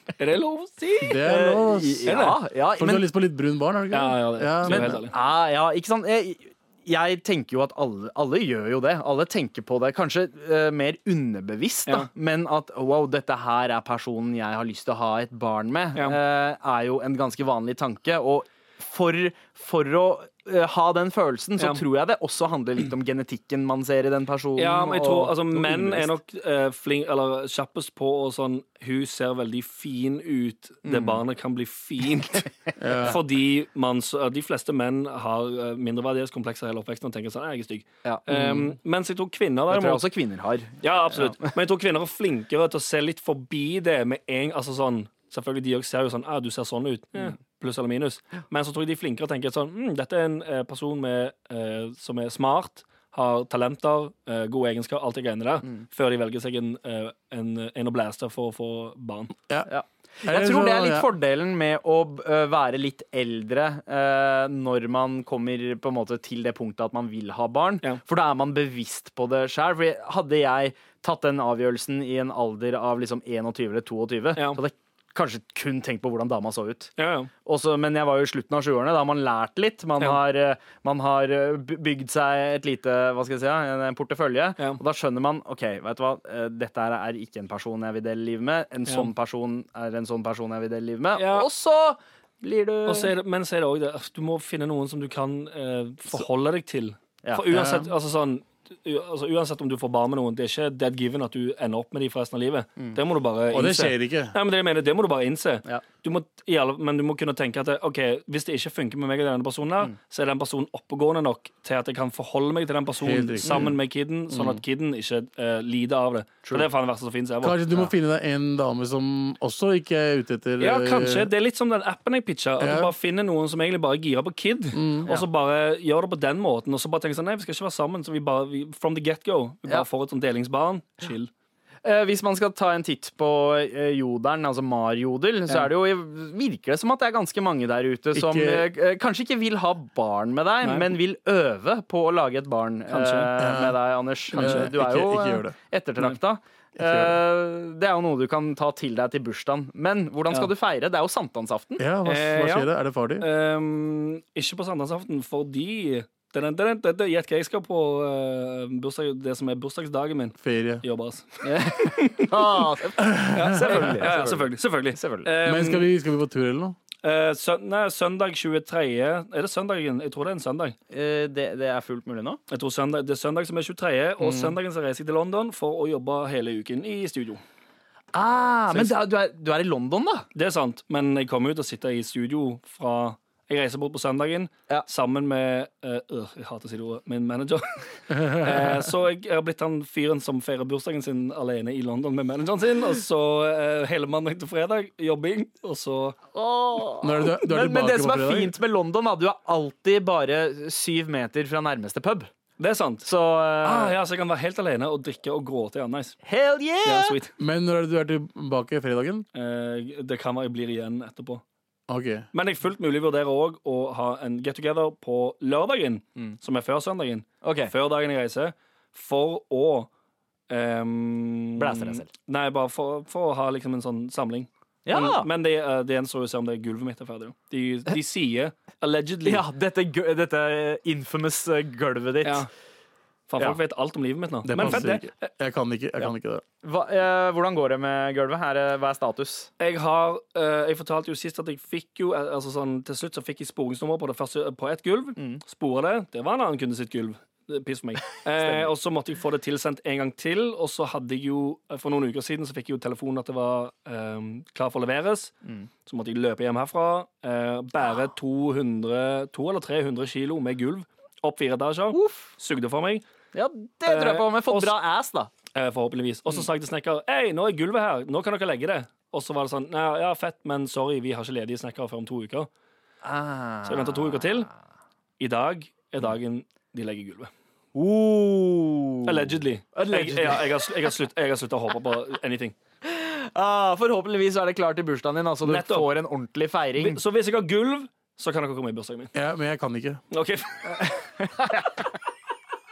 Er det lov å si? Det er lov. ass. Ja, ja, For du har Eh, men, lyst på litt brun barn, har du ikke? Ja, ja, det- ja, det er men, helt ærlig. ja, ah, ja, ikke sant? Jeg, jeg tenker jo at alle, alle gjør jo det. Alle tenker på det. Kanskje eh, mer underbevisst, da. Ja. Men at wow, dette her er personen jeg har lyst til å ha et barn med, Ja. eh, er jo en ganske vanlig tanke. Og for, for å eh, ha den følelsen, så Ja. tror jeg det også handler litt om genetikken man ser i den personen. Ja, men jeg og- tror altså, og Menn underbevisst. er nok eh, flink, eller kjappest på og sånn Hun ser veldig fin ut. Mm. Det barnet kan bli fint. Fordi man, så- de fleste menn har eh, mindreverdighetskomplekser hele oppveksten og tenker sånn «Nei, Jeg er stygg. Ja. Um, mens jeg tror kvinner Det tror jeg derimot også kvinner har. Ja, absolutt. Men jeg tror kvinner er flinkere til å se litt forbi det med en Altså sånn Selvfølgelig de også ser jo sånn ah, du ser sånn ut. Eh, Pluss eller minus. Men så tror jeg de er flinkere til å tenke sånn mm, Dette er en eh, person med, eh, som er smart, har talenter, eh, gode egenskaper, alt det greiene der, før de velger seg en, eh, en, en å blæste for å få barn. Ja. Eller Jeg tror Eh, så- det er litt ja. fordelen med å ø, være litt eldre eh, når man kommer på en måte til det punktet at man vil ha barn. Ja. For da er man bevisst på det sjøl. Hadde jeg tatt den avgjørelsen i en alder av liksom 21 eller 22, Ja. så hadde jeg kanskje kun tenkt på hvordan dama så ut. Ja, ja. Også, men jeg var jo i slutten av 20-årene. Da har man lært litt. Man, Ja. har, eh, man har eh, by- bygd seg et lite, hva skal jeg si, ja, en- en portefølje. Ja. Og da skjønner man ok, vet du hva, eh, dette her er ikke en person jeg vil dele livet med. En Ja. sånn person er en sånn person jeg vil dele livet med. Ja. Og så blir du Og så er det, men så er det òg det at du må finne noen som du kan eh, forholde deg til. Ja. For uansett, altså sånn u- Altså, uansett om du får barn med noen, det er ikke dead given at du ender opp med de for resten av livet. Det må du bare Og det innse. skjer ikke. Nei, men det, jeg mener, det må du bare innse. Mm. Ja. Du må, i alle, men du må kunne tenke at det, ok, hvis det ikke funker med meg og denne personen, Mm. her, så er den personen oppegående nok til at jeg kan forholde meg til den Helt personen riktig. Mm. Mm. sammen med kiden, sånn at kiden ikke eh, lider av det. For det er faen det verste som finnes. ever. Kanskje du må finne deg en dame som også ikke er ute etter eh, Ja, kanskje. Det er litt som den appen jeg pitcha. At Ja. du bare finner noen som egentlig bare girer på kid, og så bare gjør det på den måten. Og så bare tenker sånn Nei, vi skal ikke være sammen. Så vi bare vi, From the get go. Vi bare Ja. får et sånt delingsbarn. Chill. Eh, Hvis man skal ta en titt på eh, jodelen, altså Mar-jodel, så er det jo, virker det som at det er ganske mange der ute som Ikke- eh, eh, kanskje ikke vil ha barn med deg, Nei. men vil øve på å lage et barn eh, Kanskje. med deg, Anders. Kanskje. Eh, Du er Ikke- jo ikke gjør eh, det. ettertrakta. Eh, Det er jo noe du kan ta til deg til bursdagen. Men hvordan skal Ja. du feire? Det er jo sankthansaften. Ja, hva, hva Eh, ja. skjer det? Er det far din? Ehm, ikke på sankthansaften, fordi Dun, dun, dun, dun, Gjett hva jeg skal på eh, bursdag, det som er bursdagsdagen min. Ferie. Jobber, altså. Ah, selvfølgelig. Ja, ja, selvfølgelig. selvfølgelig. Selvfølgelig. Ehm, Men skal vi, skal vi på tur eller noe? eh, søn, nei, søndag 23. Er det søndagen? Jeg tror det er en søndag. Eh, Det, det er fullt mulig nå? Jeg tror søndag, Det er søndag som er 23., og søndagen så reiser jeg til London for å jobbe hele uken i studio. Ah, men da- du er, du er i London, da? Det er sant, men jeg kommer ut og sitter i studio fra Jeg reiser bort på søndagen Ja. sammen med eh, øh, Jeg hater å si det ordet. Min manager. Eh, så jeg, jeg har blitt han fyren som feirer bursdagen sin alene i London med manageren sin. Og så eh, hele mandag til fredag jobbing, og så Nå er det, du, er- du er men, men tilbake det som på er fredag? fint med London, da, du er alltid bare syv meter fra nærmeste pub. Det er sant. Så eh, Ah, ja, så jeg kan være helt alene og drikke og gråte. Ja, nice. hell Det yeah! er sweet. Men når er det du er tilbake fredagen? Eh, det kan være jeg blir igjen etterpå. Ok. Men jeg fullt mulig vurderer òg å ha en get together på lørdagen, som er før søndagen. Mm. Ok. Før dagen jeg reiser. For å ehm, Blæse deg selv. Nei, bare for, for å ha liksom en sånn samling. Ja. Men, men det, eh, det gjenstår jo å se om det gulvet mitt er ferdig. da. De, de sier allegedly. ja, dette, gu- dette infamous eh, gulvet ditt. Ja. Faen, Ja. folk vet alt om livet mitt nå. Det men passer fett, det. ikke. Jeg kan ikke, jeg kan ikke det. Hva, eh, hvordan går det med gulvet? Her, eh, hva er status? Jeg har, eh, jeg fortalte jo sist at jeg fikk jo eh, altså sånn, Til slutt så fikk jeg sporingsnummer på det første på ett gulv. Spore det. Det var en annen kunde sitt gulv. Det er Piss for meg. Eh, og så måtte jeg få det tilsendt en gang til. Og så hadde jeg jo eh, For noen uker siden så fikk jeg jo telefonen at det var eh, klar for å leveres. Så måtte jeg løpe hjem herfra. Eh, bære 200, 200 eller 300 kilo med gulv opp fire etasjer. Sugde for meg. Ja, det tror jeg på. Men fått bra ass, da. Eh, forhåpentligvis. Og så sa jeg til snekker Hei, nå er gulvet her, nå kan dere legge det. Og så var det sånn Nei, ja, fett, men sorry, vi har ikke ledige snekkere før om to uker. Så jeg venter to uker til. I dag er dagen de legger gulvet. Oh. Allegedly. Allegedly. Jeg, ja, jeg, har, sl- jeg, har slutt, jeg har sluttet å håpe på anything. Ah, forhåpentligvis er det klart til bursdagen din, altså du Nettopp. får en ordentlig feiring. Så hvis jeg har gulv, så kan dere komme i bursdagen min. Ja, men jeg kan ikke. Ok